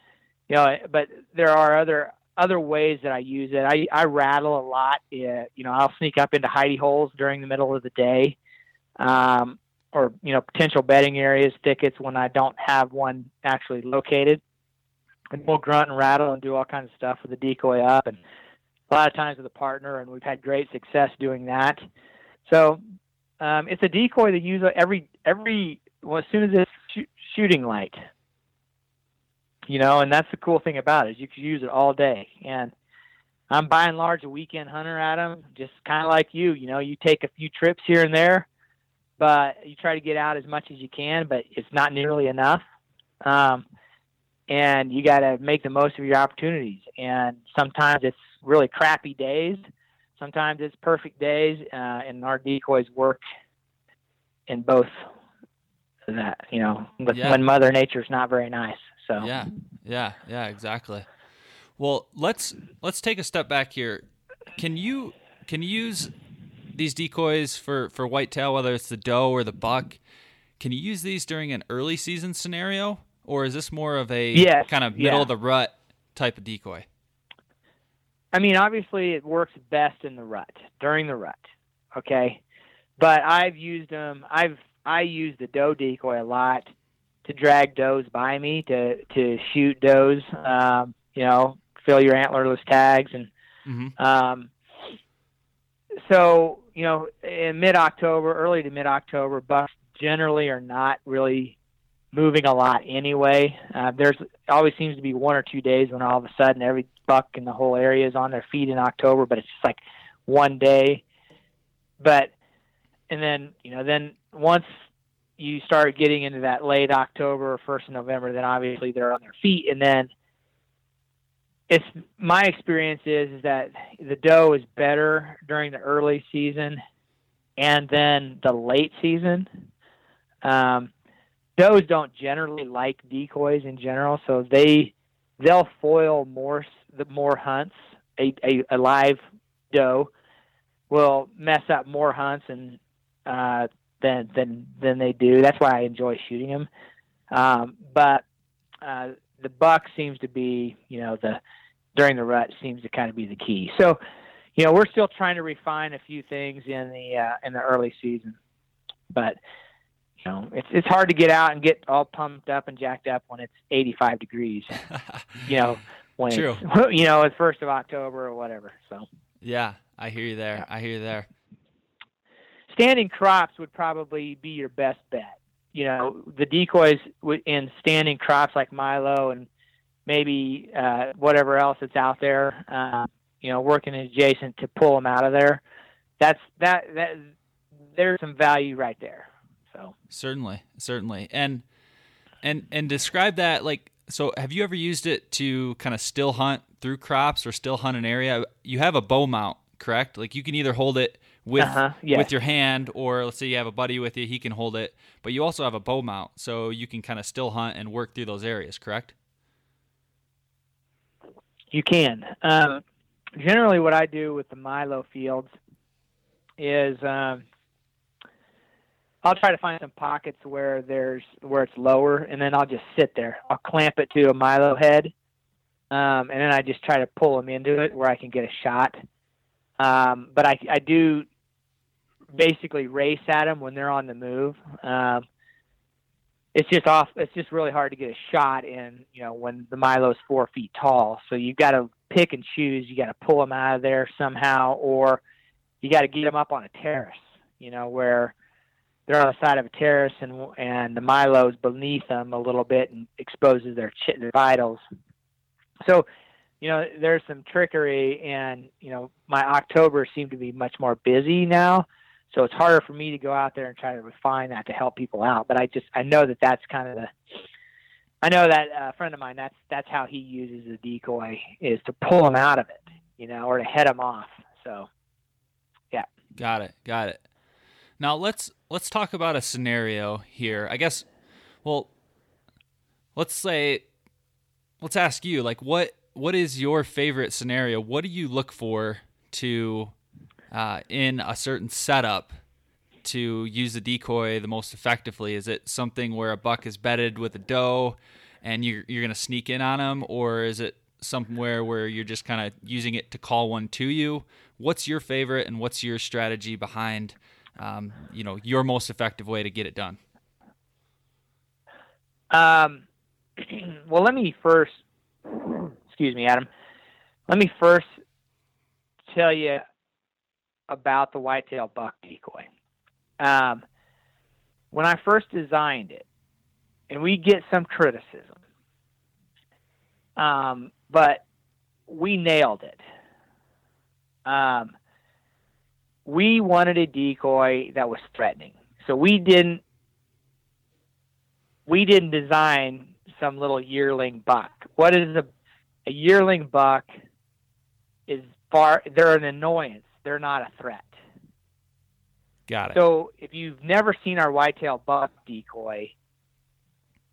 you know, but there are other other ways that I use it, I, I rattle a lot. Uh, you know, I'll sneak up into hidey holes during the middle of the day, um, or you know, potential bedding areas, thickets when I don't have one actually located. And we'll grunt and rattle and do all kinds of stuff with the decoy up, and a lot of times with a partner, and we've had great success doing that. So um, it's a decoy that use every every well, as soon as it's sh- shooting light you know, and that's the cool thing about it is you can use it all day. And I'm by and large a weekend hunter, Adam, just kind of like you. You know, you take a few trips here and there, but you try to get out as much as you can, but it's not nearly enough. Um, and you got to make the most of your opportunities. And sometimes it's really crappy days. Sometimes it's perfect days, uh, and our decoys work in both that. You know, yeah. when Mother Nature's not very nice. So yeah, yeah, yeah, exactly. Well, let's let's take a step back here. Can you can you use these decoys for for whitetail, whether it's the doe or the buck? Can you use these during an early season scenario, or is this more of a yes, kind of middle yeah. of the rut type of decoy? I mean, obviously, it works best in the rut during the rut. Okay, but I've used them. I've I use the doe decoy a lot to drag does by me to to shoot does. Um, you know, fill your antlerless tags and. Mm-hmm. Um, so you know, in mid October, early to mid October, bucks generally are not really moving a lot anyway. Uh, there's always seems to be one or two days when all of a sudden every buck in the whole area is on their feet in October, but it's just like one day. But and then you know then once you start getting into that late October or first of November, then obviously they're on their feet, and then it's my experience is, is that the doe is better during the early season and then the late season. Um, does don't generally like decoys in general, so they they'll foil more the more hunts. A, a, a live doe will mess up more hunts and uh, than than than they do. That's why I enjoy shooting them. Um, but uh, the buck seems to be, you know, the during the rut seems to kind of be the key. So, you know, we're still trying to refine a few things in the uh, in the early season, but you know, it's it's hard to get out and get all pumped up and jacked up when it's 85 degrees. you know, when True. You know, it's first of October or whatever. So. Yeah, I hear you there. I hear you there standing crops would probably be your best bet. You know, the decoys in standing crops like Milo and maybe uh, whatever else that's out there, uh, you know, working adjacent to pull them out of there. That's that that there's some value right there. So certainly, certainly, and and and describe that like. So, have you ever used it to kind of still hunt through crops or still hunt an area? You have a bow mount, correct? Like you can either hold it with uh-huh, with your hand, or let's say you have a buddy with you, he can hold it, but you also have a bow mount, so you can kind of still hunt and work through those areas. Correct? You can. Um, generally, what I do with the Milo fields is um, I'll try to find some pockets where there's where it's lower, and then I'll just sit there. I'll clamp it to a Milo head, um, and then I just try to pull them into it where I can get a shot. Um, but I, I do basically race at them when they're on the move. Um, it's just off. It's just really hard to get a shot in, you know, when the Milo's four feet tall. So you've got to pick and choose. You got to pull them out of there somehow, or you got to get them up on a terrace, you know, where they're on the side of a terrace and and the Milo's beneath them a little bit and exposes their, ch- their vitals. So you know, there's some trickery, and you know, my October seemed to be much more busy now, so it's harder for me to go out there and try to refine that to help people out. But I just I know that that's kind of the I know that uh, a friend of mine that's that's how he uses the decoy is to pull him out of it, you know, or to head him off. So, yeah. Got it. Got it. Now let's let's talk about a scenario here. I guess. Well, let's say, let's ask you like what what is your favorite scenario? What do you look for to uh, in a certain setup to use the decoy the most effectively? Is it something where a buck is bedded with a doe and you're you're gonna sneak in on him, or is it somewhere where you're just kind of using it to call one to you? What's your favorite, and what's your strategy behind, um, you know, your most effective way to get it done? Um, well, let me first, excuse me, Adam. Let me first tell you about the whitetail buck decoy. Um, when I first designed it, and we get some criticism, um, but we nailed it. Um, we wanted a decoy that was threatening, so we didn't we didn't design some little yearling buck. What is a a yearling buck? Is far they're an annoyance. They're not a threat. Got it. So if you've never seen our whitetail buck decoy,